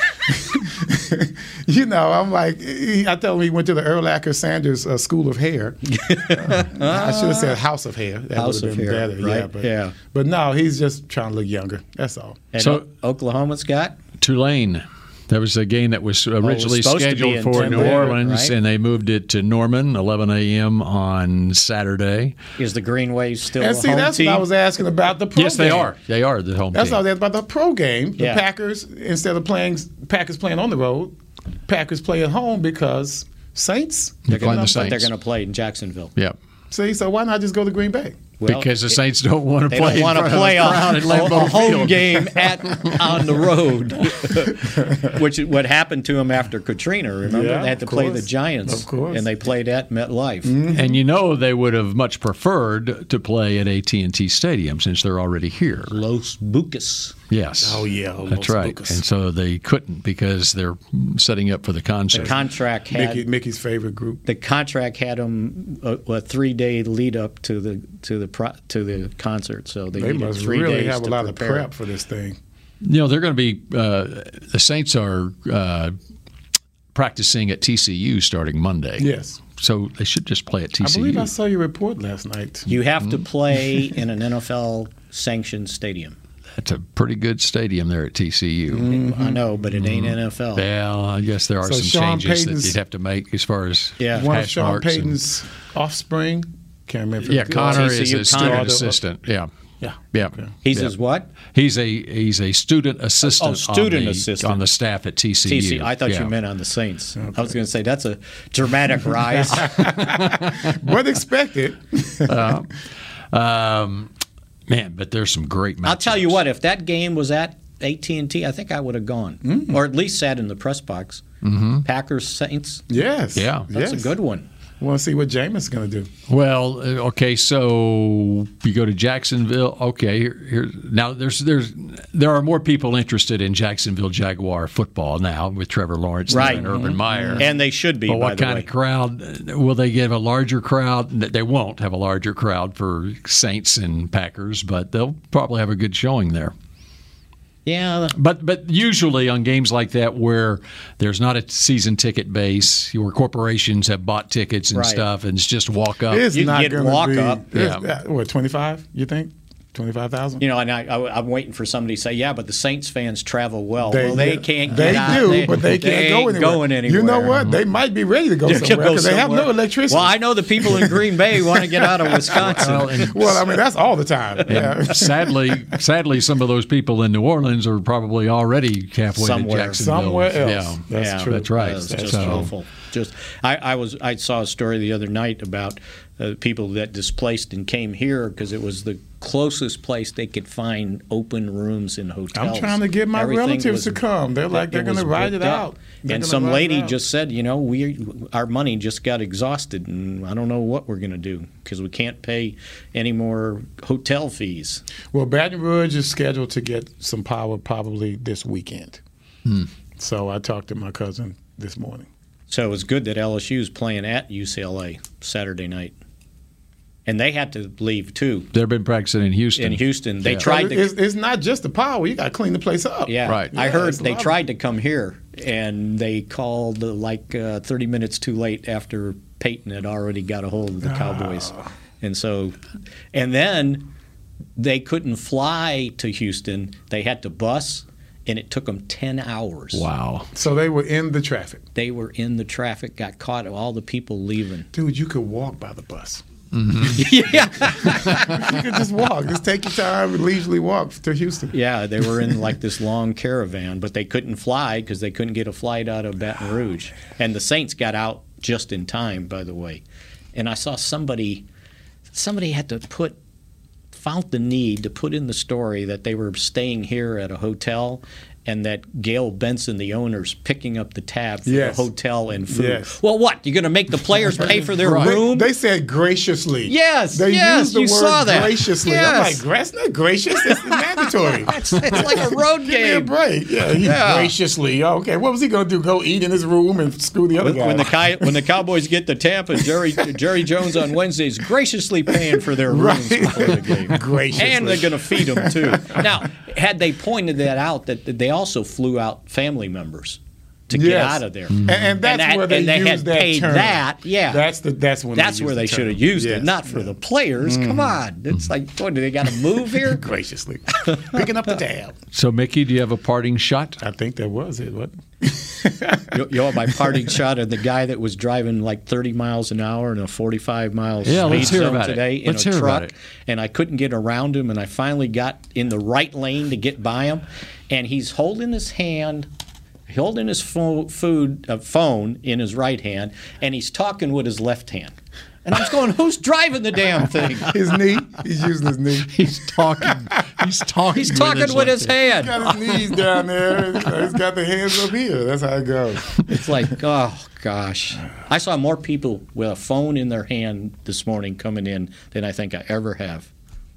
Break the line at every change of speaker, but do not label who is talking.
you know, I'm like, he- I told him he went to the Erlacher Sanders uh, School of Hair. Uh, I should have said House of Hair. That
House
would
of
have been
Hair,
better. Yeah,
right?
but,
Yeah.
but no, he's just trying to look younger. That's all.
And
So-
O- Oklahoma's got
Tulane. That was a game that
Oh,
was originally
supposed to be
scheduled
in
for New
Denver,
Orleans,
right?
and they moved it to Norman, 11 a.m. on Saturday.
is the Green Wave still
and
a
see,
home
that's
team?
what I was asking about the pro
yes, they
game.
are. They are the home
That's
team.
all that's about the pro game. The
Yeah.
Packers, instead of playing Packers playing on the road, Packers play at home because Saints.
They're playing the
They're
Saints.
going to play in Jacksonville.
Yeah.
See, so why not just go to Green Bay?
because the Saints don't want to
They
play.
don't want to play
a
a,
crowded Lambeau
a home
Field.
game at on the road, which is what happened to them after Katrina. Remember,
Yeah,
they had to
of
play the
course.
Giants,
Of course. Mm-hmm.
and they played at MetLife.
And you know they would have much preferred to play at AT&T Stadium since they're already here.
Los Bucas.
Yes.
Oh, yeah, Los
That's right.
Bucas.
And so they couldn't because they're setting up for the concert.
The contract had
Mickey, Mickey's favorite group.
the contract had them a, a three day lead up to the to the pro, to the concert, so they,
They
needed
must
three
really
days
have a
to
lot
prepare.
of prep for this thing.
You know, they're going to be, uh, the Saints are uh, practicing at TCU starting Monday.
Yes.
So they should just play at TCU.
I believe I saw your report last night.
You have
Mm-hmm.
to play in an NFL sanctioned stadium.
That's a pretty good stadium there at TCU.
I
Mm-hmm.
know, but it ain't NFL.
Well, I guess there are
Mm. So
some
Sean
changes
Payton's-
that you'd have to make as far as
Yeah.
One of
hash
Sean
marks and-
Payton's offspring. Can't remember. if
Yeah,
it's-
Connor is
TCU
a student
Connor.
assistant. Yeah.
Yeah.
Yeah.
He's
yeah.
his what?
He's a he's a student assistant.
Oh, student
on the,
assistant.
on the staff at TCU.
TC, I thought
Yeah.
you meant on the Saints. I was going to say that's a dramatic rise.
Wasn't expected.
Uh, um, man, but there's some great
I'll
matches.
tell you what, if that game was at AT&T, I think I would have gone,
Mm.
or at least sat in the press box.
Mhm.
Packers Saints.
Mm-hmm. Yes.
Yeah.
that's a good one.
Want to see what Jameis is going to do?
Well, uh, okay, so you go to Jacksonville. Okay, here, here now there's there's there are more people interested in Jacksonville Jaguar football now with Trevor Lawrence
Right. Mm-hmm.
and Urban Meyer,
And they should be,
But
by
what
the
kind
way.
of crowd will they give a larger crowd? They won't have a larger crowd for Saints and Packers, but they'll probably have a good showing there.
Yeah,
But but usually on games like that where there's not a season ticket base, your corporations have bought tickets and
Right.
stuff, and it's just walk
Oh.
up.
It's not going to be.
Yeah.
it's- uh, What, 25, you think? 25,000?
You know, and I, I, am waiting for somebody to say, "Yeah, but the Saints fans travel well."
They-
well, they can't.
They
get out.
do, but they can't go
ain't
anywhere.
Going anywhere.
You know what? They might be ready to go
Yeah,
somewhere
go
because they have no
somewhere.
electricity.
Well, I know the people in Green Bay want to get out of Wisconsin.
Well, and-
Well, I mean, that's all the time. Yeah.
And sadly, sadly, some of those people in New Orleans are probably already halfway
Somewhere.
to Jacksonville.
Somewhere else.
Yeah,
That's
yeah,
true.
That's right.
That's just
So-
awful. Just I, I was I saw a story the other night about uh, people that displaced and came here because it was the closest place they could find open rooms in hotels.
I'm trying to get my
Everything
relatives
was-
to come. They're like,
it
they're going
was
to ride it
booked up.
out. They're
And
gonna
some
ride it
lady
out.
just said, you know, we our money just got exhausted, and I don't know what we're going to do because we can't pay any more hotel fees.
Well, Baton Rouge is scheduled to get some power probably this weekend.
Hmm.
So I talked to my cousin this morning.
So it was good that LSU is playing at UCLA Saturday night, and they had to leave too.
They've been practicing in Houston.
In Houston, they
Yeah.
tried to.
It's, it's not just the power. You got to clean the place up.
Yeah,
Right.
I
Yeah,
heard
it's a
they
lot of-
tried to come here, and they called uh, like uh, 30 minutes too late after Peyton had already got a hold of the Cowboys,
Ah.
and so, and then they couldn't fly to Houston. They had to bus, and it took them 10 hours.
Wow.
So they were in the traffic.
They were in the traffic, got caught. All the people leaving.
Dude, you could walk by the bus. Yeah. you could just walk. Just take your time and leisurely walk to Houston.
Yeah, they were in like this long caravan, but they couldn't fly because they couldn't get a flight out of Baton Rouge. And the Saints got out just in time, by the way. And I saw somebody, somebody had to put, felt the need to put in the story that they were staying here at a hotel. And that Gail Benson, the owner's picking up the tab for
Yes.
the hotel and food.
Yes.
Well, what? You're going to make the players pay for their
Right.
room?
They, they said graciously.
Yes,
They
yes,
used the
you
word
saw that.
graciously. I'm
Yes.
like, "Gra- that's not gracious. It's mandatory.
it's, it's like a road
Give me a
game.
break. Yeah, he
Yeah.
graciously. oh, okay, what was he going to do? Go eat in his room and screw the other
When,
guy?
when the cow when the Cowboys get to Tampa, Jerry Jerry Jones on Wednesdays graciously paying for their rooms before the game,
Graciously.
and they're going to feed them too. Now, had they pointed that out, that that they also flew out family members to get
Yes.
out of there,
And, and that's
that-
where they,
and they
used
had
that
paid
term.
that, yeah.
that's the that's when
That's
they
where they should have used it, not for the players. Come
Mm.
on, it's like, what do they got to move here?
graciously picking up the tab.
So, Mickey, do you have a parting shot?
I think that was it. What?
You, you know, my parting shot of the guy that was driving like 30 miles an hour in a 45 mile
Yeah,
speed
let's hear
zone
about it.
today in
Let's
a
hear about
truck,
it.
and I couldn't get around him, and I finally got in the right lane to get by him, and he's holding his hand. Holding his pho- food uh, phone in his right hand, and he's talking with his left hand. And I was going, "Who's driving the damn thing?"
His knee. He's using his knee.
He's talking. He's talking.
He's talking with his hand.
He's got his knees down there. He's got the hands up here. That's how it goes.
It's like, oh gosh. I saw more people with a phone in their hand this morning coming in than I think I ever have.